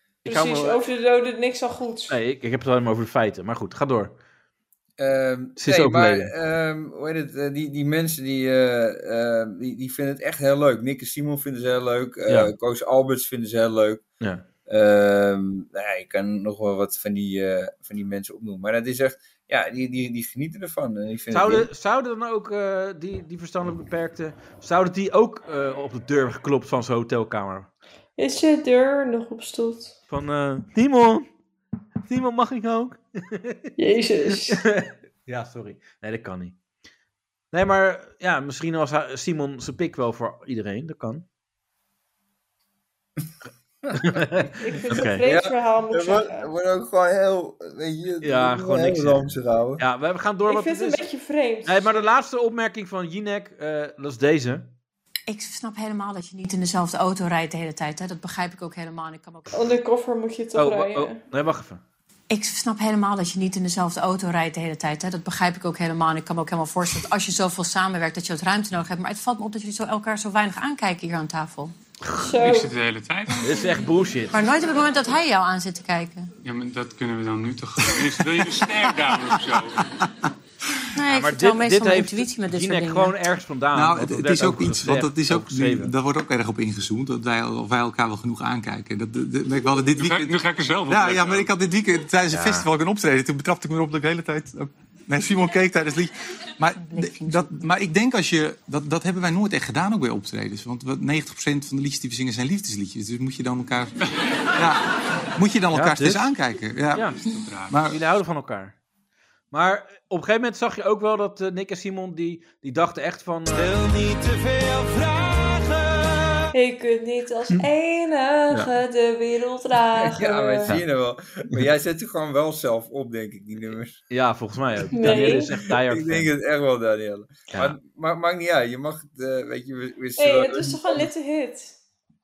Ik hou Precies, me- over de doden niks al goed. Nee, ik, ik heb het alleen maar over de feiten. Maar goed, ga door. Ehm, Ze is nee, maar overleden. ehm, hoe heet het, eh, die, die mensen die, eh, eh, die, die vinden het echt heel leuk. Nick en Simon vinden ze heel leuk. eh Ja. Koos Alberts vinden ze heel leuk. Ja. Ehm, nou ja, ik kan nog wel wat van die, eh, van die mensen opnoemen. Maar dat is echt, ja, die, die, die genieten ervan. En ik vind het, Zouden, zouden dan ook eh, die, die verstandelijk beperkte, zouden die ook eh, op de deur geklopt van zijn hotelkamer? Is je deur nog op slot? Van eh Timon, Timon mag ik ook? Jezus. ja, sorry. Nee, dat kan niet. Nee, maar ja, misschien was hij- Simon zijn pik wel voor iedereen. Dat kan. Ik vind het Oké. een vreemd Ja, verhaal, moet ik Er wordt, er zeggen. wordt ook gewoon heel, weet je, Ja, heel gewoon niks ranzig houden. Ja, we we gaan door. Ik wat vind het het een beetje vreemd. Nee, maar de laatste opmerking van Jinek, eh, dat is deze. Ik snap helemaal dat je niet in dezelfde auto rijdt de hele tijd. Hè? Dat begrijp ik ook helemaal. En ik, kan ook... Undercover moet je toch Oh, wa- rijden. oh, nee, wacht even. ik snap helemaal dat je niet in dezelfde auto rijdt de hele tijd. Hè? Dat begrijp ik ook helemaal. En ik kan me ook helemaal voorstellen dat als je zoveel samenwerkt, dat je wat ruimte nodig hebt. Maar het valt me op dat jullie zo elkaar zo weinig aankijken hier aan tafel. Zo. Ik Oh. zit de hele tijd. aan. Dit is echt bullshit. Maar nooit op het moment dat hij jou aan zit te kijken. Ja, maar dat kunnen we dan nu toch gewoon. Is- Wil je een stare-down of zo? Nee, ik maar vertrouw dit, meestal dit mijn heeft intuïtie met dit soort Jinek dingen. gewoon ergens vandaan. Nou, want het, dat het werd is ook gezegd, iets, want dat is ook, geschreven. daar wordt ook erg op ingezoomd. Dat wij, of wij elkaar wel genoeg aankijken. Dat, dat, dat- we hadden dit Nu ga, ik- weekend, nu ga ik er zelf op. ja, ja, letten. maar ik had dit weekend tijdens het festival ook een optreden. Toen betrapte ik me erop dat ik de hele tijd... ook- Nee, Simon keek tijdens het lied. Maar, dat, maar ik denk als je... Dat, dat hebben wij nooit echt gedaan ook bij optredens. Want wat- 90% van de liedjes die we zingen zijn liefdesliedjes. Dus moet je dan elkaar... ja, moet je dan Ja, elkaar steeds dus. aankijken. Ja. Ja, Maar jullie houden van elkaar. Maar eh, op een gegeven moment zag je ook wel dat eh, Nick en Simon, die, die dachten echt van... eh, Je kunt niet als enige de wereld dragen. Ja, maar zie je nou wel. Maar jij zet er gewoon wel zelf op, denk ik, die nummers. ja, volgens mij ook. Nee. Daniel is echt diehard Ik denk fan. het echt wel, Danielle. Ja. Maar, maar maakt niet uit, je mag het, eh, weet je, we, we hey, zullen- het is toch een litte hit?